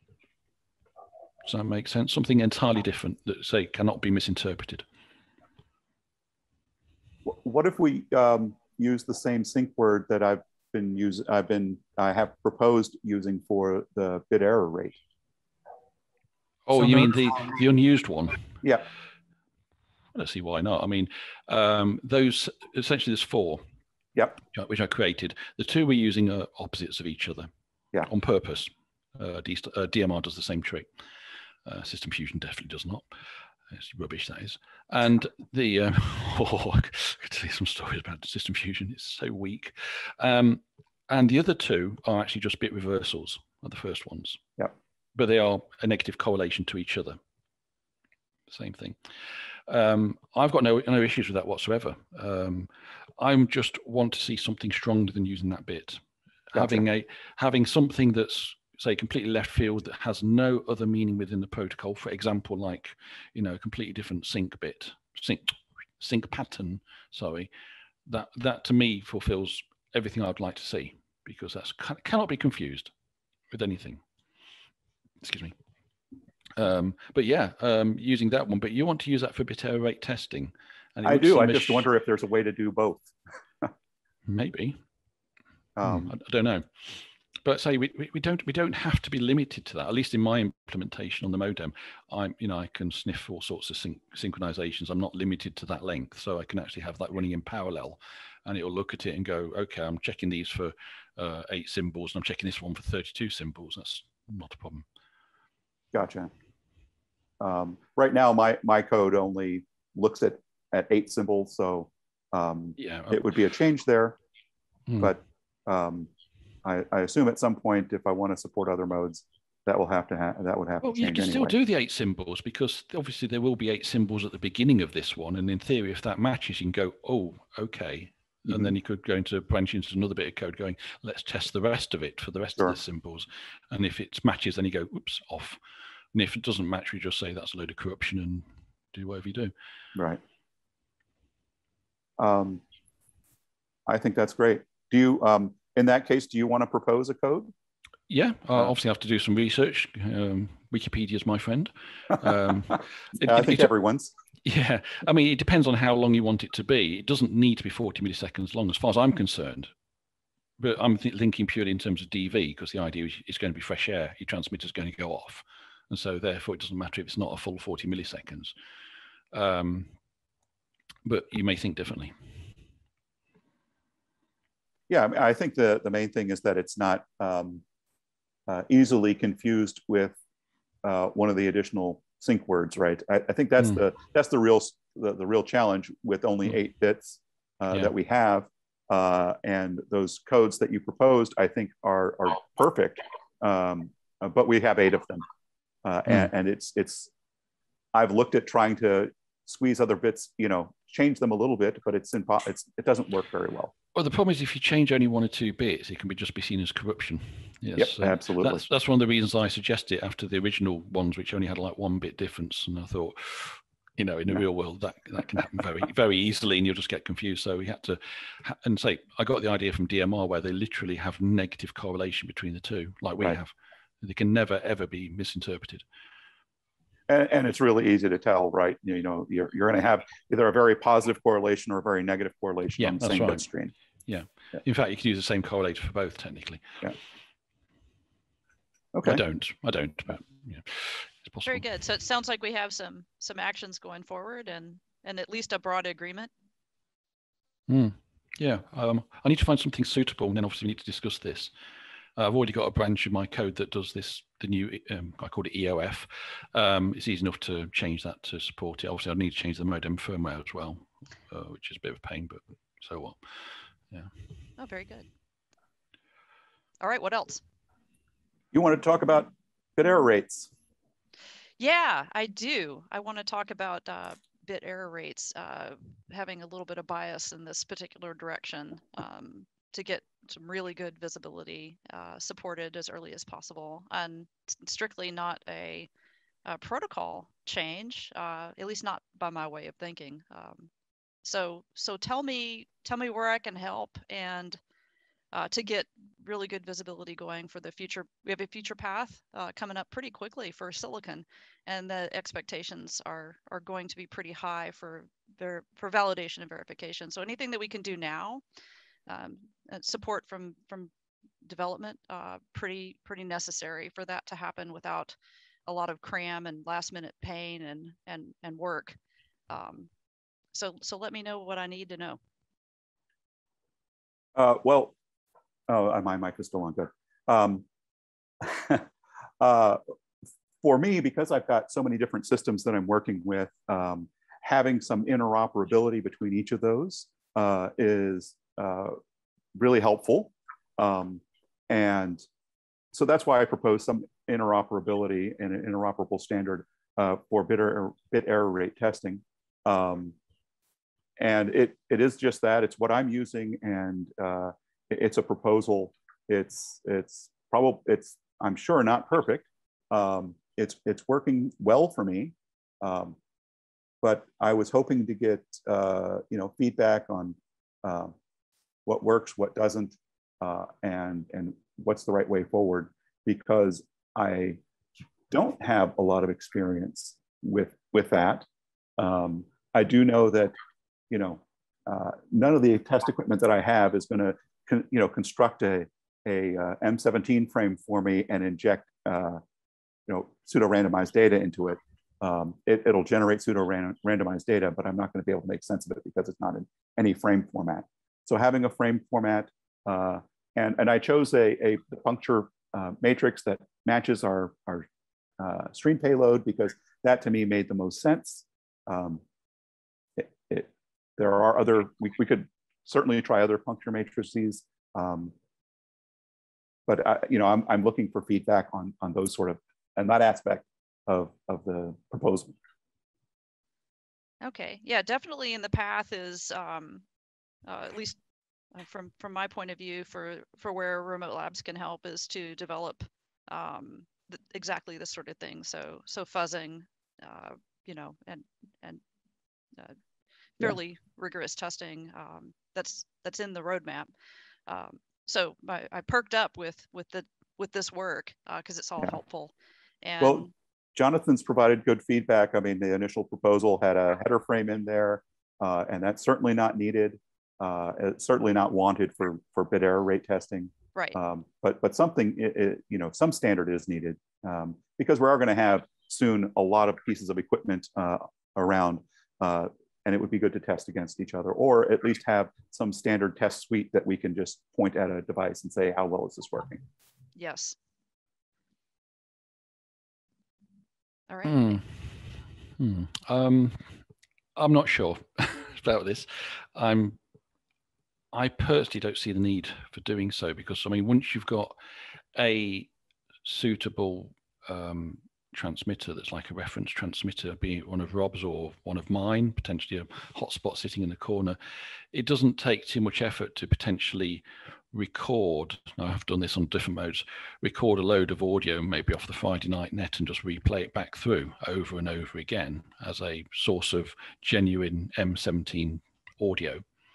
Does that make sense? Something entirely different that, say, cannot be misinterpreted. What if we um, use the same sync word that I've been using, I've been, I have proposed using for the bit error rate? Oh, So you mean the, the unused one? Yeah, I don't see why not. I mean, um, those essentially there's four. Yep. which I- Which I created. The two we're using are opposites of each other. Yeah. On purpose. Uh, D- uh, DMR does the same trick. Uh, System Fusion definitely does not. It's rubbish that is. And the um, oh, I could tell you some stories about System Fusion. It's so weak. Um, and the other two are actually just bit reversals. Are the first ones. Yep. But they are a negative correlation to each other. Same thing. Um, I've got no no issues with that whatsoever. Um, I'm just want to see something stronger than using that bit. Gotcha. Having a having something that's say completely left field that has no other meaning within the protocol. For example, like you know, a completely different sync bit, sync sync pattern. Sorry, that that to me fulfills everything I'd like to see because that's cannot be confused with anything. Excuse me. Um, but yeah, um, using that one. But you want to use that for bit error rate testing. And I do. I just wonder if there's a way to do both. Maybe. Hmm, Um, I, I don't know. But say we, we, we don't we don't have to be limited to that. At least in my implementation on the modem, I'm you know I can sniff all sorts of syn- synchronizations. I'm not limited to that length, so I can actually have that running in parallel, and it will look at it and go, okay, I'm checking these for uh, eight symbols, and I'm checking this one for 32 symbols. That's not a problem. Gotcha. Um, right now, my, my code only looks at, at eight symbols, so um, Yeah. it would be a change there. Hmm. But um, I, I assume at some point, if I want to support other modes, that will have to have that would have Well, to you change can still anyway. do the eight symbols because obviously there will be eight symbols at the beginning of this one, and in theory, if that matches, you can go, oh, okay, and then you could go into branch into another bit of code, going, let's test the rest of it for the rest Sure. of the symbols, and if it matches, then you go, oops, off, and if it doesn't match, we just say that's a load of corruption and do whatever you do. Right. Um, I think that's great. Do you, um, in that case, do you want to propose a code? Yeah, I obviously have to do some research. Um, Wikipedia is my friend. Um, it- I think it- everyone's. Yeah, I mean, it depends on how long you want it to be. It doesn't need to be 40 milliseconds long, as far as I'm concerned. But I'm th- thinking purely in terms of DV, because the idea is it's going to be fresh air. Your transmitter's going to go off. And so, therefore, it doesn't matter if it's not a full 40 milliseconds. Um, but you may think differently. Yeah, I, mean, I think the, the main thing is that it's not um, uh, easily confused with uh, one of the additional sync words, right? I, I think that's Hmm. the that's the real the, the real challenge with only Hmm. eight bits uh, Yeah. that we have, uh, and those codes that you proposed, I think, are are perfect. Um, uh, but we have eight of them, uh, Hmm. and, and it's it's. I've looked at trying to squeeze other bits, you know, change them a little bit, but it's impo- it's it doesn't work very well. Well, the problem is if you change only one or two bits, it can be just be seen as corruption. Yes, Yep, so absolutely. That's that's one of the reasons I suggested it after the original ones, which only had like one bit difference. And I thought, you know in the real world that that can happen very very easily and you'll just get confused so we had to and say i got the idea from dmr where they literally have negative correlation between the two like we Right. have they can never ever be misinterpreted And, and it's really easy to tell, right? You, you know, you're, you're going to have either a very positive correlation or a very negative correlation Yeah, on the that's same right. bit stream. in fact you can use the same correlator for both technically Yeah. Okay. i don't i don't but yeah it's possible Very good. So it sounds like we have some some actions going forward and and at least a broad agreement. Yeah, um, I need to find something suitable, and then obviously we need to discuss this. Uh, I've already got a branch in my code that does this. The new, um, I call it EOF. Um, it's easy enough to change that to support it. Obviously, I need to change the modem firmware as well, uh, which is a bit of a pain, but so what? Yeah. Oh, very good. All right, what else? You want to talk about bit error rates? Yeah, I do. I want to talk about uh, bit error rates, uh, having a little bit of bias in this particular direction um, to get some really good visibility uh, supported as early as possible, and strictly not a, a protocol change, uh, at least not by my way of thinking. Um, so, so tell me, tell me where I can help and uh, to get really good visibility going for the future. We have a future path uh, coming up pretty quickly for silicon and the expectations are are going to be pretty high for for validation and verification. So anything that we can do now, um, uh, support from from development, uh, pretty pretty necessary for that to happen without a lot of cram and last minute pain and and and work. Um, so so let me know what I need to know. Uh, well, oh, uh, my mic is still on. Good. Um, uh, for me, because I've got so many different systems that I'm working with, um, having some interoperability between each of those uh, is uh, really helpful. Um, and so that's why I propose some interoperability and an interoperable standard uh, for bit error, bit error rate testing. Um, and it, it is just that, it's what I'm using and uh, it's a proposal. It's, it's probably, it's, I'm sure not perfect. Um, it's, it's working well for me. Um, but I was hoping to get, uh, you know, feedback on uh, what works, what doesn't, uh, and, and what's the right way forward because I don't have a lot of experience with, with that. Um, I do know that, you know, uh, none of the test equipment that I have is going to, you know, construct a, a uh, M17 frame for me and inject, uh, you know, pseudo randomized data into it. Um, it it'll generate pseudo randomized data, but I'm not going to be able to make sense of it because it's not in any frame format. So having a frame format, uh, and and I chose a a puncture uh, matrix that matches our our uh, stream payload because that to me made the most sense. Um, it, it, there are other we, we could certainly try other puncture matrices, um, but I, you know I'm I'm looking for feedback on on those sort of and that aspect of of the proposal. Okay, yeah, definitely. In the path is um, uh, at least uh, from from my point of view for for where remote labs can help is to develop um, th- exactly this sort of thing. So so fuzzing, uh, you know, and and uh, Yeah. fairly rigorous testing. Um, that's that's in the roadmap. Um, so I, I perked up with with the with this work because it's all Yeah. helpful. And Well, Jonathan's provided good feedback. I mean, the initial proposal had a header frame in there, uh, and that's certainly not needed. Uh, it's certainly not wanted for for bit error rate testing. right, Um, but but something, i i you know, some standard is needed um, because we are going to have soon a lot of pieces of equipment uh, around, uh, and it would be good to test against each other, or at least have some standard test suite that we can just point at a device and say, how well is this working? yes. All right. Hmm. Hmm. Um, I'm not sure about this. I'm. I personally don't see the need for doing so because I mean, once you've got a suitable um, transmitter that's like a reference transmitter, be it one of Rob's or one of mine, potentially a hotspot sitting in the corner, it doesn't take too much effort to potentially record, now I've done this on different modes, record a load of audio maybe off the Friday night net and just replay it back through over and over again as a source of genuine M17 audio